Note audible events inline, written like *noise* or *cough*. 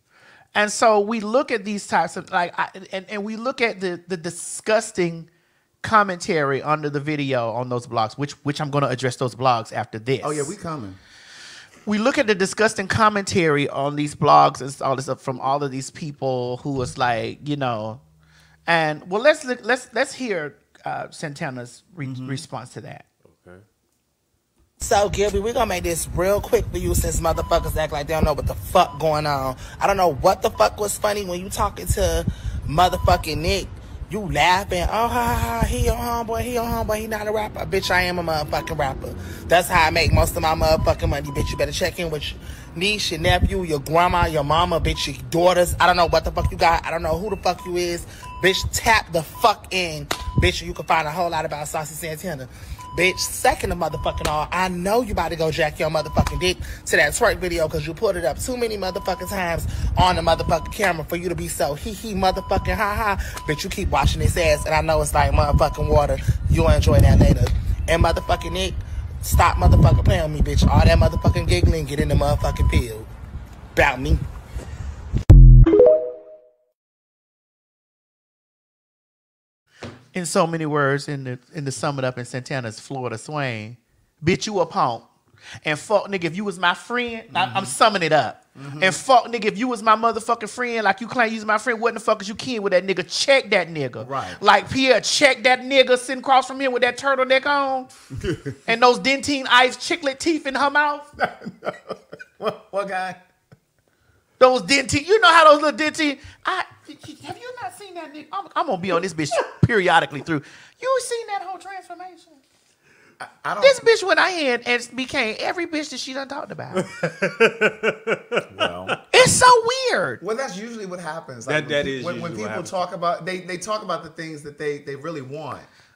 And so we look at these types of like, I, and and we look at the the disgusting commentary under the video on those blogs, which which I'm going to address those blogs after this. Oh yeah, we coming. We look at the disgusting commentary on these blogs and all this stuff from all of these people who was like, you know, and well, let's look, let's let's hear uh, Santana's re- response to that. Okay. So, Gilby, we're gonna make this real quick for you since motherfuckers act like they don't know what the fuck going on. I don't know what the fuck was funny when you talking to motherfucking Nick. You laughing, oh ha ha, he your homeboy, he your homeboy, he not a rapper. Bitch, I am a motherfucking rapper. That's how I make most of my motherfucking money, bitch. You better check in with your niece, your nephew, your grandma, your mama, bitch, your daughters. I don't know what the fuck you got. I don't know who the fuck you is. Bitch, tap the fuck in. Bitch, you can find a whole lot about Saucy Santana. Bitch, second of motherfucking all, I know you about to go jack your motherfucking dick to that twerk video because you put it up too many motherfucking times on the motherfucking camera for you to be so hee hee motherfucking ha ha. Bitch, you keep watching this ass and I know it's like motherfucking water. You'll enjoy that later. And motherfucking Nick, Stop motherfucking playing with me, bitch. All that motherfucking giggling, get in the motherfucking field. About me. In so many words in the in the sum it up in Santana's Florida Swain, bitch you a punk. And fuck nigga, if you was my friend, I, I'm mm-hmm. summing it up. Mm-hmm. And fuck nigga, if you was my motherfucking friend, like you claim you was my friend, what the fuck is you kin with that nigga? Check that nigga. Right. Like Pierre, check that nigga sitting across from him with that turtleneck on *laughs* and those Dentyne Ice chiclet teeth in her mouth. *laughs* What, what guy? Those Dentyne, you know how those little Dentyne. I have you not seen that nigga? I'm, I'm gonna be on this bitch periodically through. You seen that whole transformation? I don't. This bitch went ahead and became every bitch that she done talked about. *laughs* well, it's so weird. Well, that's usually what happens. That- when, that pe- when, when usually what people talk about they they talk about the things that they they really want.